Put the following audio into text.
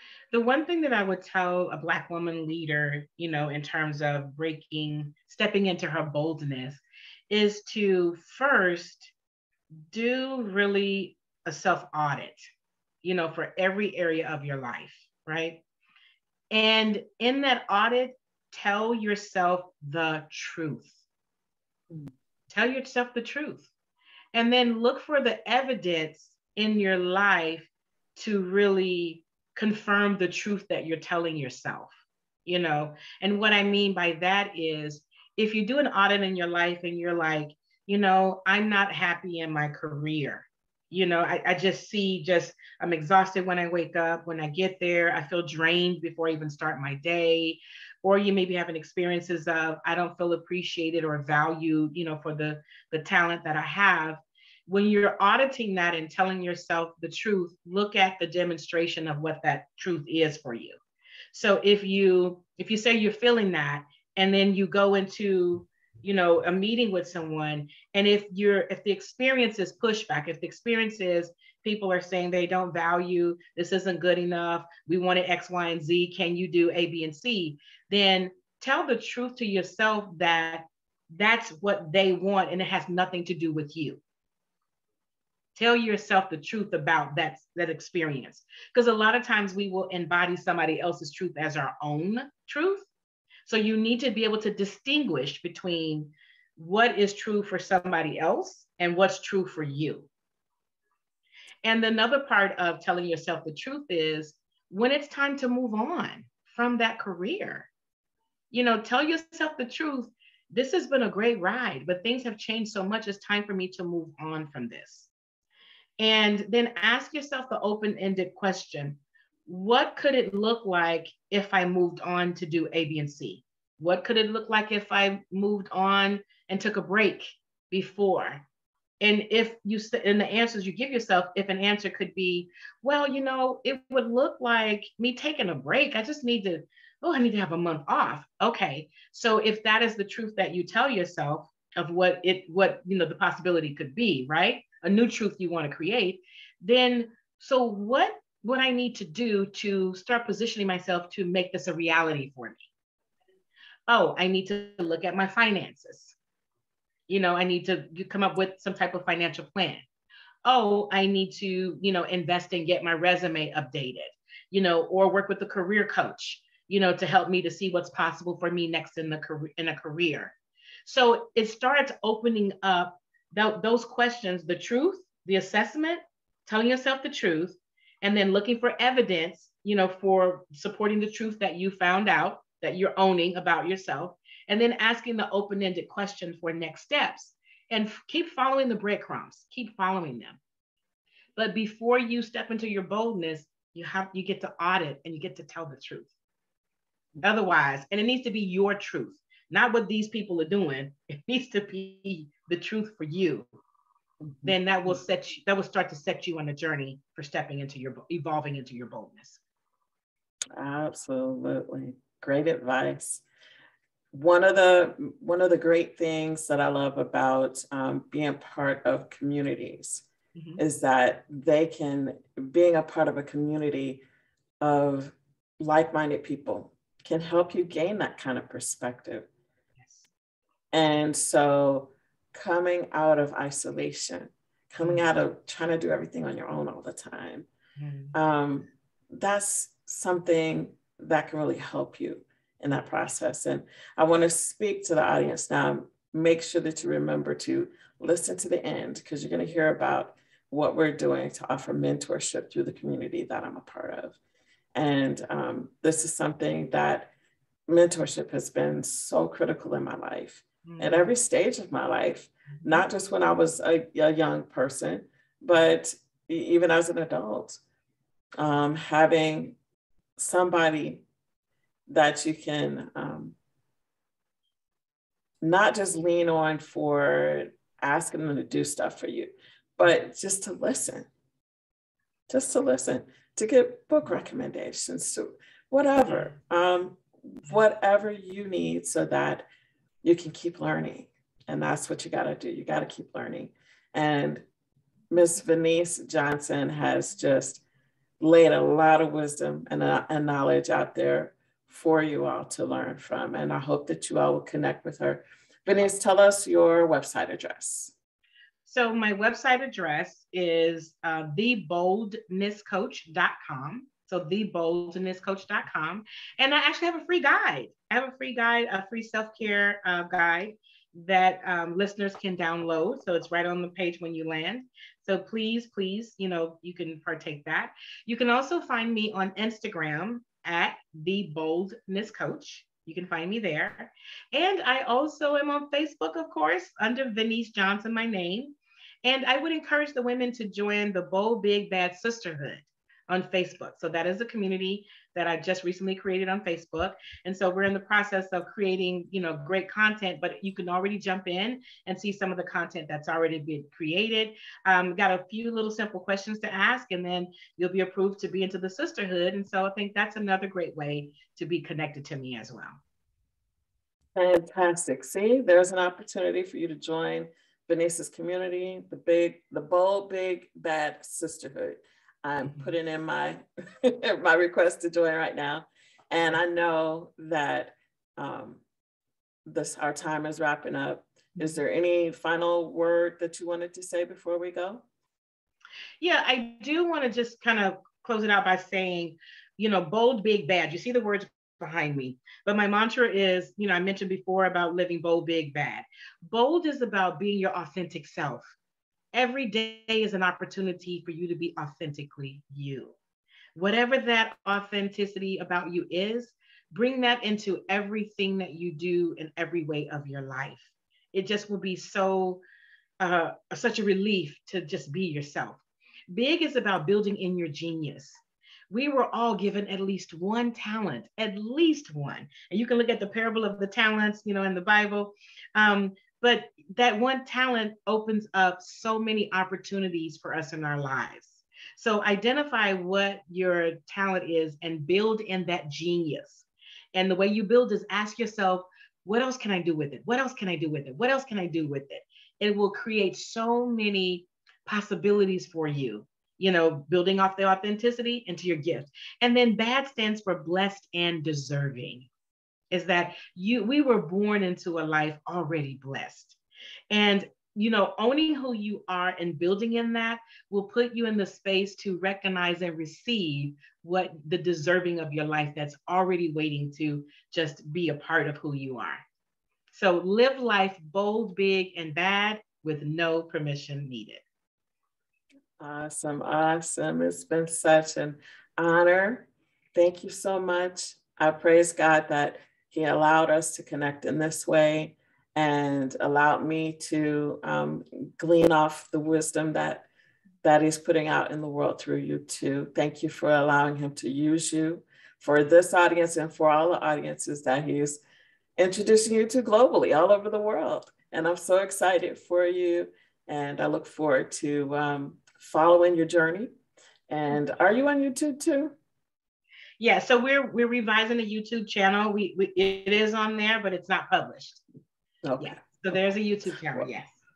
The one thing that I would tell a Black woman leader, you know, in terms of breaking, stepping into her boldness, is to first do really a self audit, you know, for every area of your life, right? And in that audit, tell yourself the truth. Tell yourself the truth. And then look for the evidence in your life to really confirm the truth that you're telling yourself you know? And what i mean by that is if you do an audit in your life and you're like you know i'm not happy in my career you know I, I just see just i'm exhausted when i wake up when i get there i feel drained before i even start my day. Or you maybe having experiences of i don't feel appreciated or valued you know for the the talent that i have when you're auditing that and telling yourself the truth, look at the demonstration of what that truth is for you. So if you if you say you're feeling that and then you go into you know a meeting with someone and if you're if the experience is pushback if the experience is people are saying they don't value this isn't good enough we wanted x y and z can you do a b and c then tell the truth to yourself that that's what they want and it has nothing to do with you tell yourself the truth about that that experience because a lot of times we will embody somebody else's truth as our own truth so you need to be able to distinguish between what is true for somebody else and what's true for you and another part of telling yourself the truth is when it's time to move on from that career you know tell yourself the truth this has been a great ride, but things have changed so much. It's time for me to move on from this. And then ask yourself the open ended question what could it look like if I moved on to do A, B, and C? What could it look like if I moved on and took a break before? And if you in the answers you give yourself, if an answer could be, well, you know, it would look like me taking a break. I just need to, oh, I need to have a month off. Okay. So if that is the truth that you tell yourself of what it, what, you know, the possibility could be, right? A new truth you want to create, then so what would I need to do to start positioning myself to make this a reality for me? Oh, I need to look at my finances. You know, I need to come up with some type of financial plan. Oh, I need to, you know, invest and get my resume updated, you know, or work with a career coach, you know, to help me to see what's possible for me next in the career in a career. So it starts opening up th- those questions, the truth, the assessment, telling yourself the truth, and then looking for evidence, you know, for supporting the truth that you found out that you're owning about yourself, and then asking the open-ended question for next steps and f- keep following the breadcrumbs, keep following them. But before you step into your boldness, you have you get to audit and you get to tell the truth. Otherwise, and it needs to be your truth, not what these people are doing. It needs to be the truth for you then that will set you, that will start to set you on a journey for stepping into your evolving into your boldness. Absolutely. Great advice. One of the one of the great things that I love about um, being part of communities mm-hmm. is that they can being a part of a community of like-minded people can help you gain that kind of perspective. And so coming out of isolation, coming out of trying to do everything on your own all the time. Mm. Um, that's something that can really help you in that process. And I want to speak to the audience now. Make sure that you remember to listen to the end because you're going to hear about what we're doing to offer mentorship through the community that I'm a part of. And um, this is something that mentorship has been so critical in my life mm-hmm. at every stage of my life, not just when I was a, a young person, but even as an adult. Um, having somebody that you can um, not just lean on for asking them to do stuff for you, but just to listen, just to listen, to get book recommendations, to whatever, um, whatever you need so that you can keep learning. And that's what you got to do. You got to keep learning. And Miss Vaneese Johnson has just laid a lot of wisdom and, uh, and knowledge out there for you all to learn from. And I hope that you all will connect with her. Vaneese, tell us your website address. So my website address is uh, theboldnesscoach.com. So theboldnesscoach.com. And I actually have a free guide. I have a free guide, a free self-care uh, guide that um, listeners can download. So it's right on the page when you land. So please, please, you know, you can partake that. You can also find me on Instagram at the boldness coach. You can find me there. And I also am on Facebook, of course, under Vaneese Johnson, my name. And I would encourage the women to join the Bold Big Bad Sisterhood on Facebook. So that is a community that I just recently created on Facebook. And so we're in the process of creating, you know, great content, but you can already jump in and see some of the content that's already been created. Um, got a few little simple questions to ask, and then you'll be approved to be into the sisterhood. And so I think that's another great way to be connected to me as well. Fantastic. See, there's an opportunity for you to join Vaneese's community, the big, the bold, big, bad sisterhood. I'm mm-hmm. putting in my my request to join right now, and I know that um, this our time is wrapping up. Is there any final word that you wanted to say before we go? Yeah, I do want to just kind of close it out by saying, you know, bold, big, bad. You see the words behind me. But my mantra is, you know, I mentioned before about living bold, big, bad. Bold is about being your authentic self. Every day is an opportunity for you to be authentically you. Whatever that authenticity about you is, bring that into everything that you do in every way of your life. It just will be so uh, such a relief to just be yourself. Big is about building in your genius. We were all given at least one talent, at least one. And you can look at the parable of the talents, you know, in the Bible. Um, but that one talent opens up so many opportunities for us in our lives. So identify what your talent is and build in that genius. And the way you build is ask yourself, what else can I do with it? What else can I do with it? What else can I do with it? It will create so many possibilities for you, you know, building off the authenticity into your gift. And then BAD stands for blessed and deserving. Is that you we were born into a life already blessed. And you know, owning who you are and building in that will put you in the space to recognize and receive what the deserving of your life that's already waiting to just be a part of who you are. So live life bold, big, and bad with no permission needed. Awesome, awesome. It's been such an honor. Thank you so much. I praise God that He allowed us to connect in this way and allowed me to um, glean off the wisdom that that he's putting out in the world through you too. Thank you for allowing him to use you for this audience and for all the audiences that he's introducing you to globally, all over the world. And I'm so excited for you. And I look forward to um, following your journey. And are you on YouTube too? Yeah, so we're we're revising the YouTube channel. We, we it is on there, but it's not published. Okay. Yeah. So there's a YouTube channel. Yes.